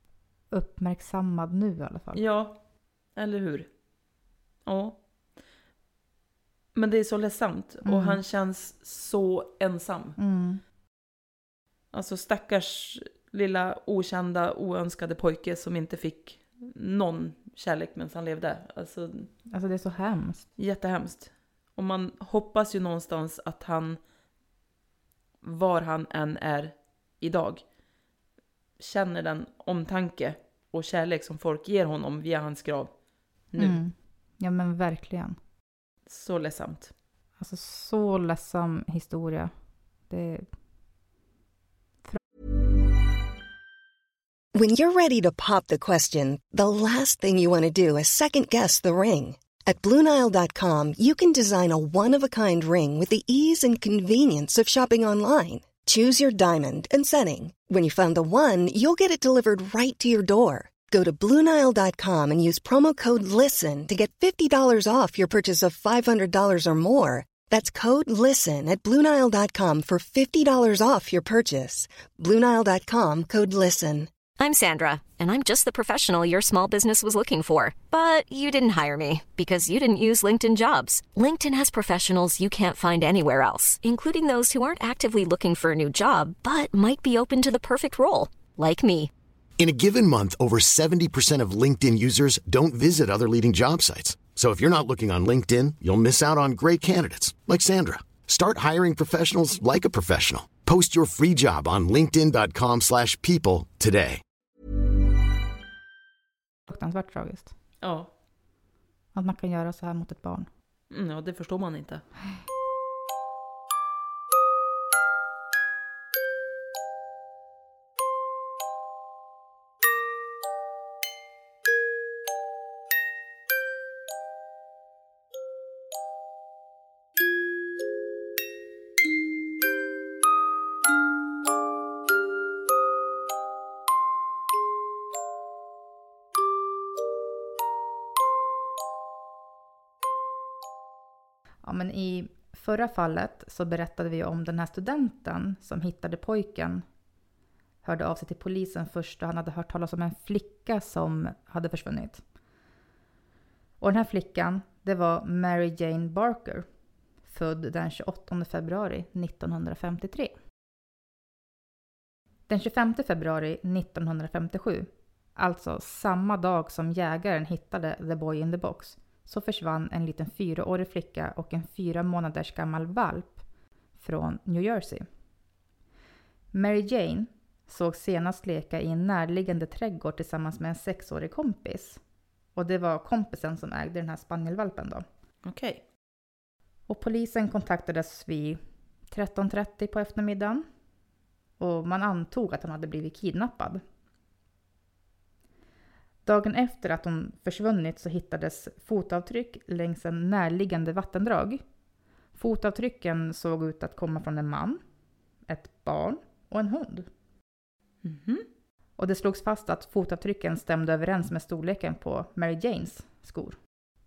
uppmärksammad nu i alla fall. Ja, eller hur? Ja. Men det är så ledsamt Mm. och han känns så ensam. Mm. Alltså stackars lilla okända oönskade pojke som inte fick någon kärlek medan han levde. Alltså Alltså det är så hemskt. jättehemskt. Och man hoppas ju någonstans att han, var han än är idag, känner den omtanke och kärlek som folk ger honom via hans grav nu. Mm. Ja men verkligen. Så ledsamt. Alltså så ledsam historia. Det, When you're ready to pop the question, the last thing you want to do is second guess the ring. At Bluenile.com, you can design a one of a kind ring with the ease and convenience of shopping online. Choose your diamond and setting. When you find the one, you'll get it delivered right to your door. Go to Bluenile.com and use promo code LISTEN to get $50 off your purchase of $500 or more. That's code LISTEN at Bluenile.com for $50 off your purchase. Bluenile.com code LISTEN. I'm Sandra, and I'm just the professional your small business was looking for. But you didn't hire me because you didn't use LinkedIn jobs. LinkedIn has professionals you can't find anywhere else, including those who aren't actively looking for a new job but might be open to the perfect role, like me. In a given month, over 70% of LinkedIn users don't visit other leading job sites. So if you're not looking on LinkedIn, you'll miss out on great candidates like Sandra. Start hiring professionals like a professional. Post your free job on linkedin.com/people today. Fruktansvärt tragiskt. Ja. Att man kan göra så här mot ett barn. Mm, ja, det förstår man inte. Förra fallet så berättade vi om den här studenten som hittade pojken. Hörde av sig till polisen först och han hade hört talas om en flicka som hade försvunnit. Och den här flickan, det var Mary Jane Barker. Född den 28 februari 1953. Den 25 februari 1957, alltså samma dag som jägaren hittade The Boy in the Box, så försvann en liten fyraårig flicka och en fyra månaders gammal valp från New Jersey. Mary Jane såg senast leka i en närliggande trädgård tillsammans med en sexårig kompis. Och det var kompisen som ägde den här spanielvalpen då. Okej. Och polisen kontaktades vid 13.30 på eftermiddagen. Och man antog att hon hade blivit kidnappad. Dagen efter att hon försvunnit så hittades fotavtryck längs en närliggande vattendrag. Fotavtrycken såg ut att komma från en man, ett barn och en hund. Mhm. Och det slogs fast att fotavtrycken stämde överens med storleken på Mary Janes skor.